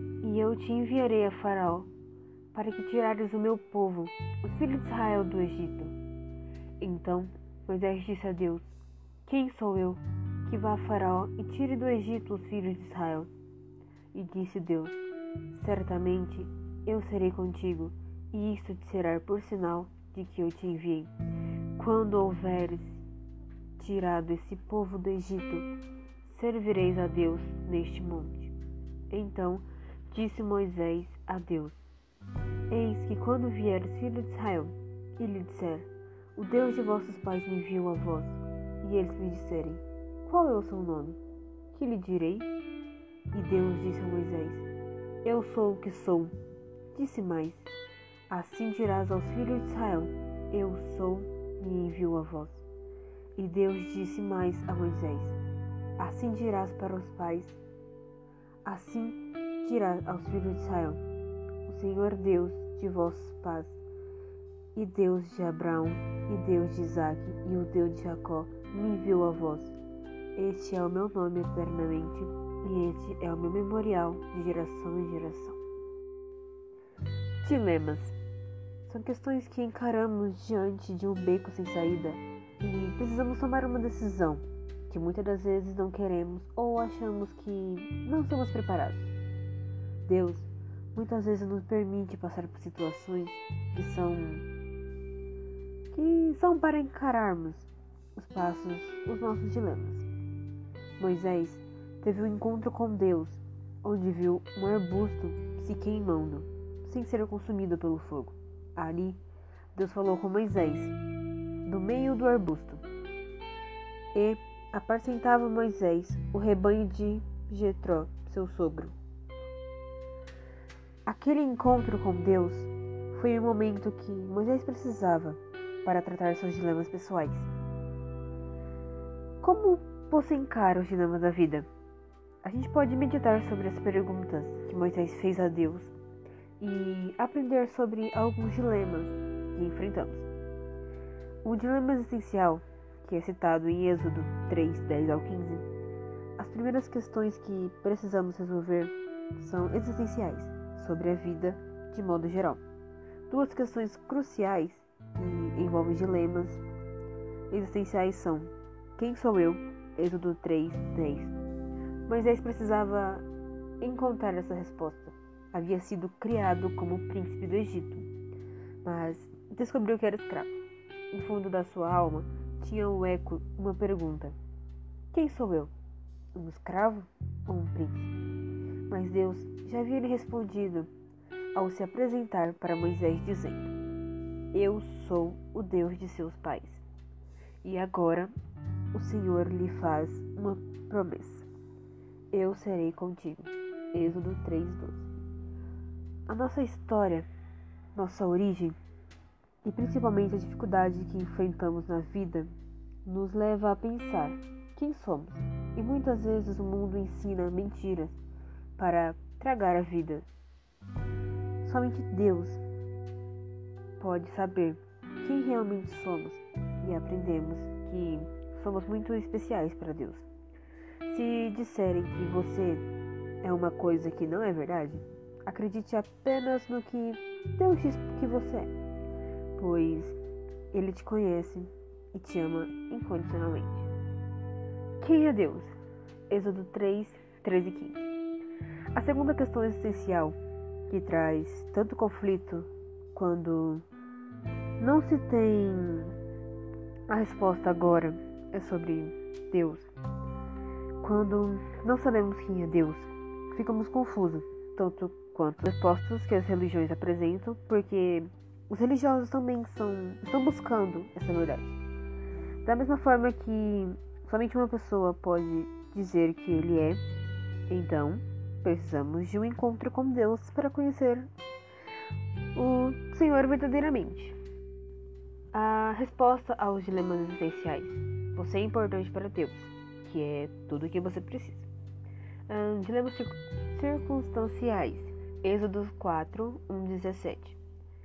e eu te enviarei a Faraó, para que tirares o meu povo, os filhos de Israel, do Egito. Então Moisés disse a Deus: Quem sou eu que vá a Faraó e tire do Egito os filhos de Israel? E disse Deus: Certamente eu serei contigo, e isto te será por sinal de que eu te enviei. Quando houveres tirado esse povo do Egito, servireis a Deus neste monte. Então disse Moisés a Deus: Eis que quando vieres filho de Israel, e lhe disser: O Deus de vossos pais me enviou a vós, e eles me disserem: Qual é o seu nome? Que lhe direi? E Deus disse a Moisés: Eu sou o que sou. Disse mais: Assim dirás aos filhos de Israel: Eu sou, me enviou a vós. E Deus disse mais a Moisés: Assim dirás para os pais, assim dirás aos filhos de Israel: O Senhor Deus de vossos pais, e Deus de Abraão, e Deus de Isaque, e o Deus de Jacó, me enviou a vós. Este é o meu nome eternamente, e este é o meu memorial de geração em geração. Dilemas são questões que encaramos diante de um beco sem saída e precisamos tomar uma decisão que muitas das vezes não queremos ou achamos que não estamos preparados. Deus muitas vezes nos permite passar por situações que são que são para encararmos os passos, os nossos dilemas. Moisés teve um encontro com Deus, onde viu um arbusto se queimando, sem ser consumido pelo fogo. Ali, Deus falou com Moisés, do meio do arbusto, e apacentava Moisés o rebanho de Jetró, seu sogro. Aquele encontro com Deus foi o momento que Moisés precisava para tratar seus dilemas pessoais. Como você encara os dilemas da vida? A gente pode meditar sobre as perguntas que Moisés fez a Deus e aprender sobre alguns dilemas que enfrentamos. O dilema existencial, que é citado em Êxodo 3, 10 ao 15, as primeiras questões que precisamos resolver são existenciais sobre a vida de modo geral. Duas questões cruciais que envolvem dilemas existenciais são: quem sou eu? Êxodo 3, 10. Moisés precisava encontrar essa resposta. Havia sido criado como príncipe do Egito, mas descobriu que era escravo. No fundo da sua alma tinha um eco, uma pergunta: Quem sou eu? Um escravo ou um príncipe? Mas Deus já havia lhe respondido ao se apresentar para Moisés, dizendo: Eu sou o Deus de seus pais. E agora o Senhor lhe faz uma promessa: Eu serei contigo. Êxodo 3:12. A nossa história, nossa origem e principalmente a dificuldade que enfrentamos na vida nos leva a pensar quem somos. E muitas vezes o mundo ensina mentiras para tragar a vida. Somente Deus pode saber quem realmente somos e aprendemos que somos muito especiais para Deus. Se disserem que você é uma coisa que não é verdade, acredite apenas no que Deus diz que você é, pois Ele te conhece e te ama incondicionalmente. Quem é Deus? Êxodo 3, 13 e 15. A segunda questão existencial que traz tanto conflito quando não se tem a resposta agora é sobre Deus. Quando não sabemos quem é Deus, ficamos confusos, tanto quanto as respostas que as religiões apresentam, porque os religiosos também são, estão buscando essa verdade. Da mesma forma que somente uma pessoa pode dizer que ele é, então precisamos de um encontro com Deus para conhecer o Senhor verdadeiramente. A resposta aos dilemas existenciais. Você é importante para Deus, que é tudo o que você precisa. Um, dilemas circunstanciais. Êxodo 4, 1, 17.